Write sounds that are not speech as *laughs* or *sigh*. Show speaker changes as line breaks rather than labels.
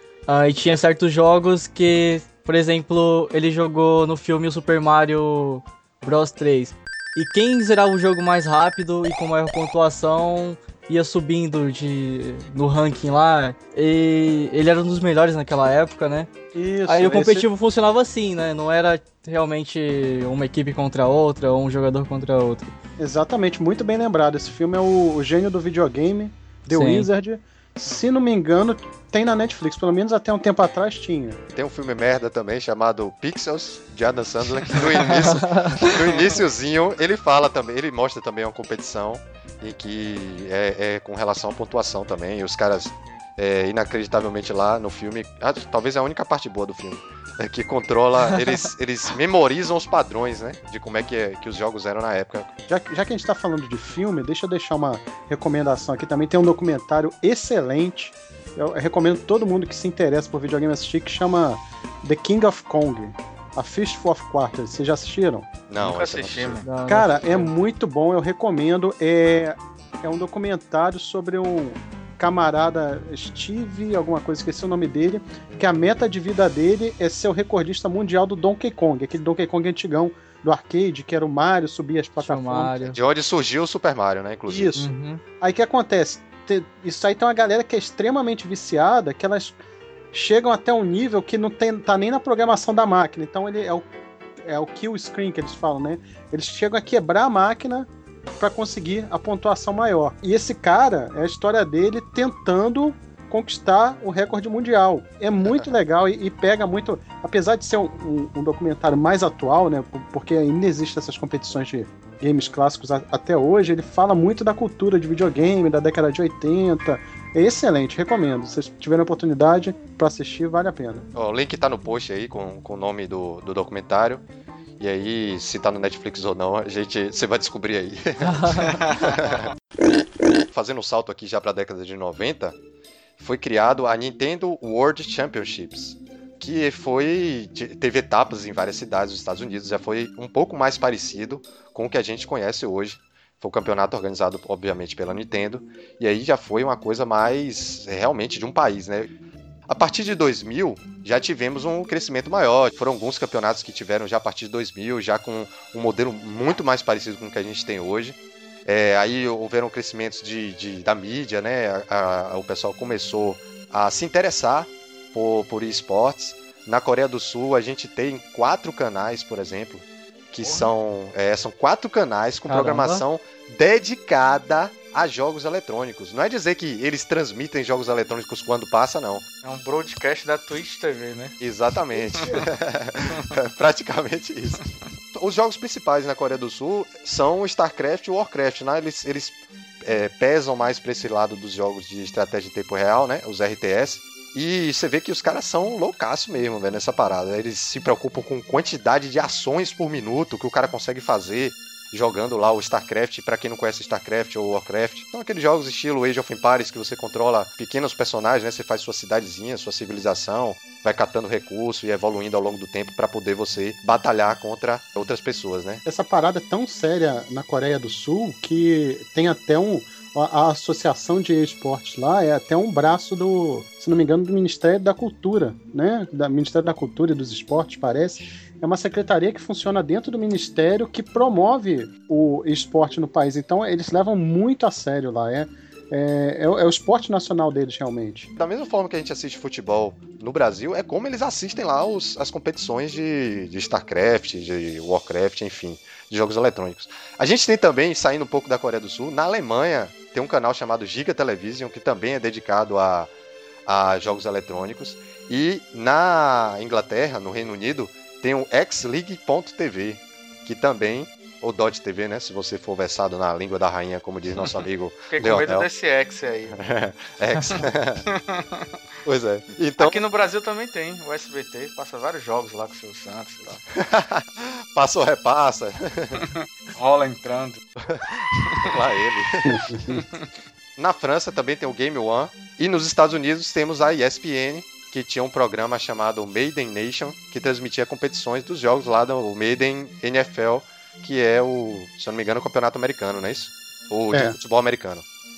ah, e tinha certos jogos que, por exemplo, ele jogou no filme o Super Mario Bros 3. E quem zerava o jogo mais rápido e com maior pontuação ia subindo de, no ranking lá. E ele era um dos melhores naquela época, né?
Isso,
Aí o
esse-
competitivo funcionava assim, né? Não era realmente uma equipe contra outra ou um jogador contra outro.
Exatamente, muito bem lembrado. Esse filme é o, o gênio do videogame, The
Sim.
Wizard. Se não me engano, tem na Netflix. Pelo menos até um tempo atrás tinha.
Tem um filme merda também chamado Pixels, de Adam Sandler, que no início, *laughs* no iniciozinho, ele fala também, ele mostra também uma competição em que é, é com relação à pontuação também. E os caras, é, inacreditavelmente lá no filme, ah, talvez a única parte boa do filme, é que controla, eles, eles memorizam os padrões, né? De como é que, é- que os jogos eram na época.
Já, já que a gente tá falando de filme, deixa eu deixar uma recomendação aqui também. Tem um documentário excelente. Eu recomendo todo mundo que se interessa por videogame assistir, que chama The King of Kong. A Fistful of Quarters. Vocês já assistiram?
Não,
Nunca
não
assisti, mano.
Da-
Cara, é muito bom, eu recomendo. É, é um documentário sobre um camarada Steve, alguma coisa, esqueci o nome dele, que a meta de vida dele é ser o recordista mundial do Donkey Kong, aquele Donkey Kong antigão do arcade, que era o Mario, subia as plataformas.
De onde surgiu o Super Mario, né? Inclusive.
Isso.
Uhum.
Aí o que acontece? Te- Isso aí tem uma galera que é extremamente viciada, que elas chegam até um nível que não tem, tá nem na programação da máquina. Então ele é o, é o kill screen que eles falam, né? Eles chegam a quebrar a máquina para conseguir a pontuação maior. E esse cara, é a história dele tentando conquistar o recorde mundial. É muito *laughs* legal e, e pega muito. Apesar de ser um, um- um documentário mais atual, né? por- Porque ainda existem essas competições de games clássicos a- até hoje, ele fala muito da cultura de videogame, da década de 80. É excelente, recomendo. Se vocês tiverem oportunidade para assistir, vale a pena.
O link tá no post aí com, com o nome do, do documentário. E aí, se tá no Netflix ou não, a gente, você vai descobrir aí. *laughs* Fazendo um salto aqui já pra década de 90, foi criado a Nintendo World Championships, que foi te- teve etapas em várias cidades dos Estados Unidos, já foi um pouco mais parecido com o que a gente conhece hoje. Foi um campeonato organizado, obviamente, pela Nintendo, e aí já foi uma coisa mais realmente de um país, né? A partir de 2000, já tivemos um crescimento maior. Foram alguns campeonatos que tiveram já a partir de 2000, já com um modelo muito mais parecido com o que a gente tem hoje. É, aí houveram crescimentos de, de- da mídia, né? A- a- o pessoal começou a se interessar por, por esportes. Na Coreia do Sul, a gente tem quatro canais, por exemplo, que são, é, são quatro canais com
Caramba.
programação dedicada a jogos eletrônicos. Não é dizer que eles transmitem jogos eletrônicos quando passa, não.
É um broadcast da Twitch TV, né?
Exatamente. *laughs* *laughs* Praticamente isso. Os jogos principais na Coreia do Sul são o StarCraft e o Warcraft, né? Eles, eles é, pesam mais para esse lado dos jogos de estratégia em tempo real, né? Os RTS. E você vê que os caras são loucaço mesmo, velho, nessa parada. Eles se preocupam com quantidade de ações por minuto que o cara consegue fazer jogando lá o StarCraft, pra quem não conhece StarCraft ou Warcraft. São aqueles jogos estilo Age of Empires que você controla pequenos personagens, né? Você faz sua cidadezinha, sua civilização, vai catando recurso e evoluindo ao longo do tempo pra poder você batalhar contra outras pessoas, né?
Essa parada é tão séria na Coreia do Sul que tem até um. A, a associação de esportes lá é até um braço do, se não me engano, do Ministério da Cultura, né? Da Ministério da Cultura e dos Esportes, parece. É uma secretaria que funciona dentro do ministério que promove o esporte no país. Então eles levam muito a sério lá. É, é, é, o- é o esporte nacional deles, realmente.
Da mesma forma que a gente assiste futebol no Brasil, é como eles assistem lá os- as competições de, de StarCraft, de Warcraft, enfim, de jogos eletrônicos. A gente tem também, saindo um pouco da Coreia do Sul, na Alemanha tem um canal chamado Giga Television, que também é dedicado a, a jogos eletrônicos. E na Inglaterra, no Reino Unido, tem o xleague.tv, que também, ou Dot TV, né? Se você for versado na língua da rainha, como diz nosso amigo *laughs*
Fiquei com medo desse X aí. *laughs*
X. *laughs* pois é. Então,
Aqui no Brasil também tem, o SBT, passa vários jogos lá com o Silvio Santos tal.
passou, repassa.
Rola entrando.
Lá ele. Na França também tem o Game One. E nos Estados Unidos temos a ESPN, que tinha um programa chamado Maiden Nation, que transmitia competições dos jogos lá do Maiden NFL, que é o, se eu não me engano, o campeonato americano, não é isso? O de
É.
futebol americano.